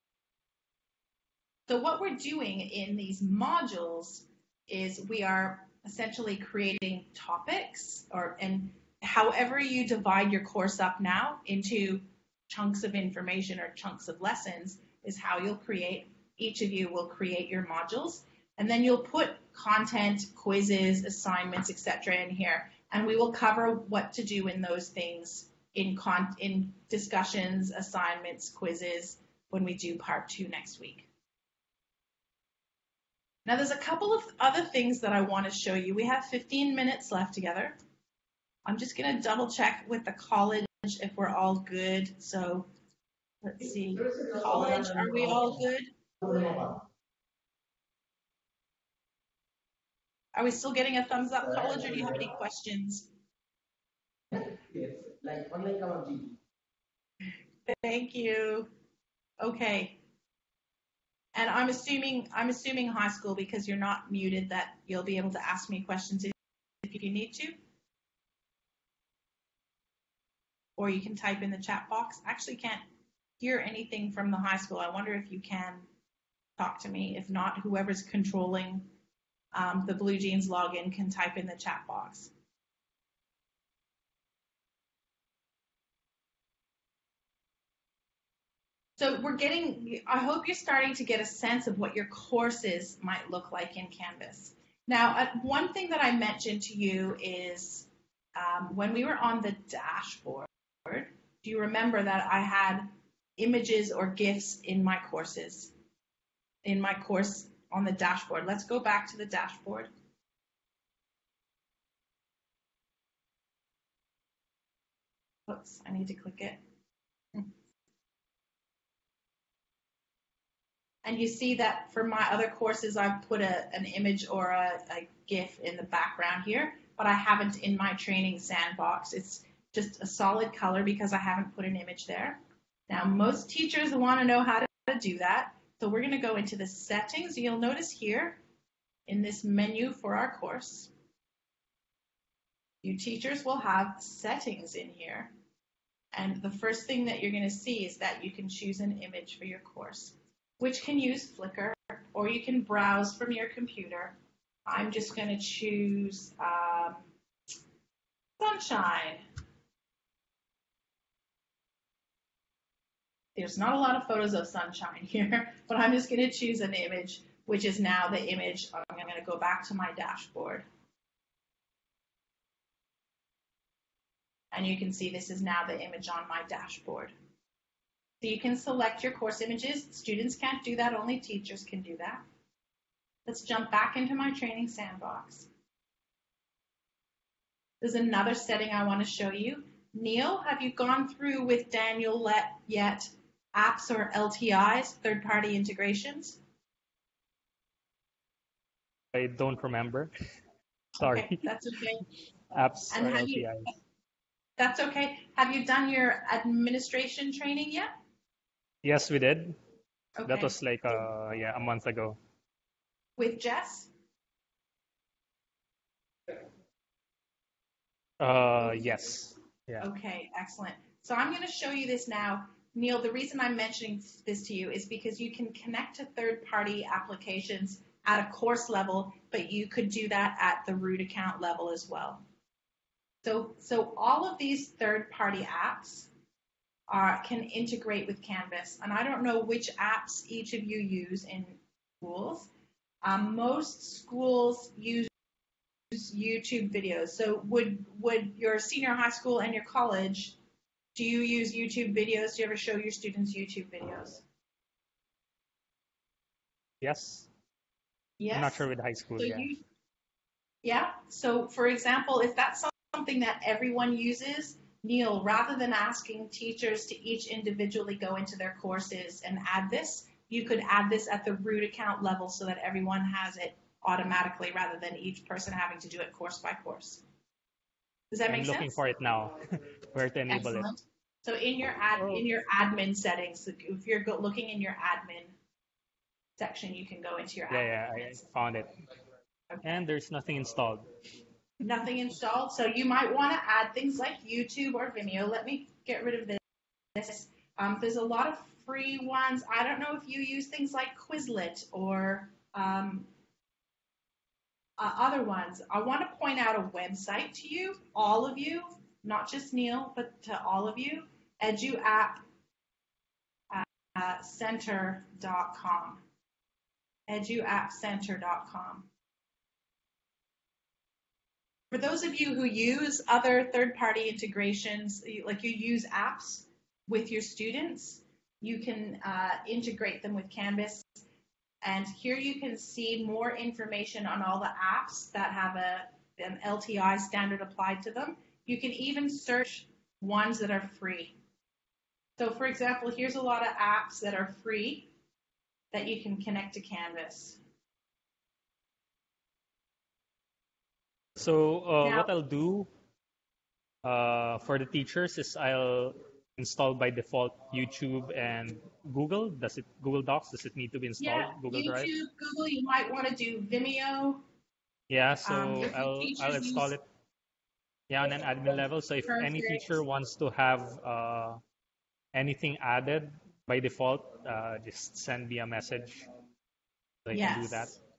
So what we're doing in these modules is we are essentially creating topics or and however you divide your course up now into chunks of information or chunks of lessons is how you'll create each of you will create your modules. And then you'll put content quizzes assignments etc in here. And we will cover what to do in those things in con- in discussions assignments quizzes when we do part 2 next week now there's a couple of other things that I want to show you. We have 15 minutes left together. I'm just going to double check with the college if we're all good. So let's see. College, are we all good? Are we still getting a thumbs up, college, or do you have any questions? Yes, like online Thank you. Okay. And I'm assuming I'm assuming high school because you're not muted that you'll be able to ask me questions if you need to. Or you can type in the chat box. I actually can't hear anything from the high school. I wonder if you can talk to me. If not, whoever's controlling um, the Blue Jeans login can type in the chat box. So we're getting, I hope you're starting to get a sense of what your courses might look like in Canvas. Now, uh, one thing that I mentioned to you is um, when we were on the dashboard, do you remember that I had images or GIFs in my courses, in my course on the dashboard? Let's go back to the dashboard. Oops, I need to click it. And you see that for my other courses, I've put a, an image or a, a GIF in the background here, but I haven't in my training sandbox. It's just a solid color because I haven't put an image there. Now, most teachers want to know how to do that. So we're going to go into the settings. You'll notice here in this menu for our course, you teachers will have settings in here. And the first thing that you're going to see is that you can choose an image for your course which can use Flickr, or you can browse from your computer. I'm just going to choose um, Sunshine. There's not a lot of photos of sunshine here, but I'm just going to choose an image, which is now the image. I'm going to go back to my dashboard. And you can see this is now the image on my dashboard. So you can select your course images. Students can't do that, only teachers can do that. Let's jump back into my training sandbox. There's another setting I want to show you. Neil, have you gone through with Daniel yet apps or LTIs, third-party integrations? I don't remember. Sorry. Okay, that's okay. apps and or LTIs. You, that's okay. Have you done your administration training yet? Yes, we did. Okay. That was like uh yeah, a month ago. With Jess? Uh yes. Yeah. Okay, excellent. So I'm going to show you this now. Neil, the reason I'm mentioning this to you is because you can connect to third-party applications at a course level, but you could do that at the root account level as well. So, so all of these third-party apps are, can integrate with Canvas. And I don't know which apps each of you use in schools. Um, most schools use YouTube videos. So would would your senior high school and your college, do you use YouTube videos? Do you ever show your students YouTube videos? Yes. Yes. I'm not sure with high school. So yeah. you, yeah. So for example, if that's something that everyone uses, Neil, rather than asking teachers to each individually go into their courses and add this, you could add this at the root account level so that everyone has it automatically rather than each person having to do it course by course. Does that I'm make looking for it now, where to enable Excellent. it. So in your ad, Oh. in your admin settings, if you're looking in your admin section, you can go into your Yeah, admin. yeah, I found it. And there's nothing installed. Nothing installed. So you might want to add things like YouTube or Vimeo. Let me get rid of this. Um, there's a lot of free ones. I don't know if you use things like Quizlet or um, uh, other ones. I want to point out a website to you, all of you, not just Neil, but to all of you, eduappcenter.com. eduappcenter.com. For those of you who use other third-party integrations, like you use apps with your students, you can uh, integrate them with Canvas. And here you can see more information on all the apps that have a, an LTI standard applied to them. You can even search ones that are free. So for example, here's a lot of apps that are free that you can connect to Canvas. So uh, what I'll do uh, for the teachers is I'll install by default YouTube and Google. Does it Google Docs? Does it need to be installed? Yeah, Google YouTube, Drive. Google, you might want to do Vimeo. Yeah. So Um, I'll I'll install it. Yeah, on an admin level. So if any teacher wants to have uh, anything added by default, uh, just send me a message. They can do that Yes.